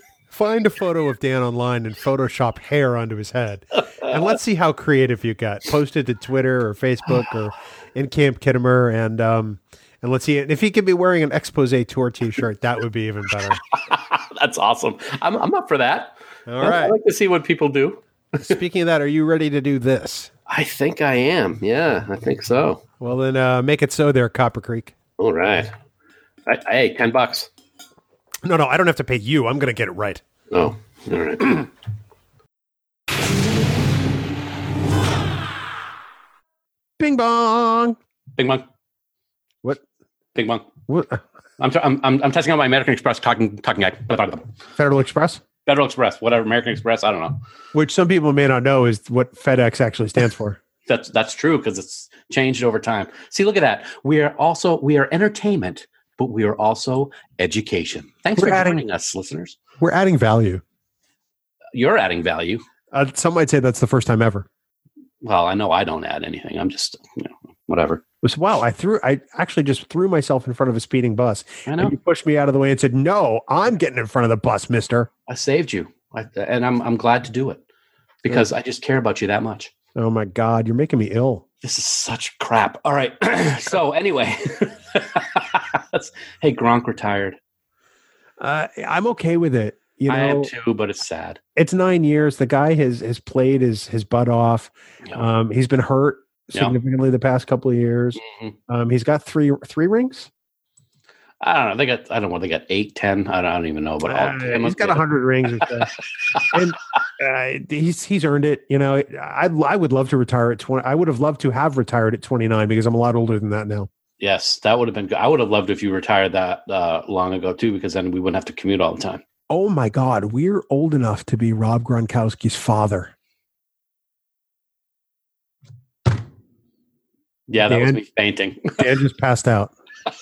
find a photo of Dan online and Photoshop hair onto his head, and let's see how creative you got. Post it to Twitter or Facebook or in Camp Kittimer, and um, and let's see. And if he could be wearing an expose tour T-shirt, that would be even better. That's awesome. I'm, I'm up for that. All I- I right. like to see what people do. Speaking of that, are you ready to do this? I think I am. Yeah, I think so. Well, then uh, make it so there, Copper Creek. All right. I, hey, 10 bucks. No, no, I don't have to pay you. I'm going to get it right. Oh, all right. Bing bong. Bing bong. What? Bing bong. what? uh, I'm, try- I'm, I'm, I'm testing out my American Express talking, talking act. Blah, blah, blah. Federal Express, Federal Express, whatever. American Express. I don't know. which some people may not know is what FedEx actually stands for. That's, that's true because it's changed over time. See, look at that. We are also, we are entertainment, but we are also education. Thanks We're for adding- joining us, listeners. We're adding value. You're adding value. Uh, some might say that's the first time ever. Well, I know I don't add anything. I'm just, you know, whatever. It was, wow, I threw. I actually just threw myself in front of a speeding bus, I know. and you pushed me out of the way and said, "No, I'm getting in front of the bus, Mister." I saved you, I, and I'm I'm glad to do it because I just care about you that much. Oh my God, you're making me ill. This is such crap. All right. so anyway, hey Gronk retired. Uh, I'm okay with it. You know, I am too, but it's sad. it's nine years. The guy has has played his his butt off. Yeah. Um, he's been hurt Yeah. significantly the past couple of years. Mhm. Um, he's got three three rings. I don't know. They got I don't know. They got eight, ten. I don't, I don't even know. But all, Uh, he's got hundred rings, or so. and uh, he's he's earned it. You know, I I would love to retire at twenty. I would have loved to have retired at twenty nine because I'm a lot older than that now. Yes, that would have been good. I would have loved if you retired that uh, long ago too, because then we wouldn't have to commute all the time. Oh my God, we're old enough to be Rob Gronkowski's father. Yeah, that was Dan? me fainting. Dan just passed out.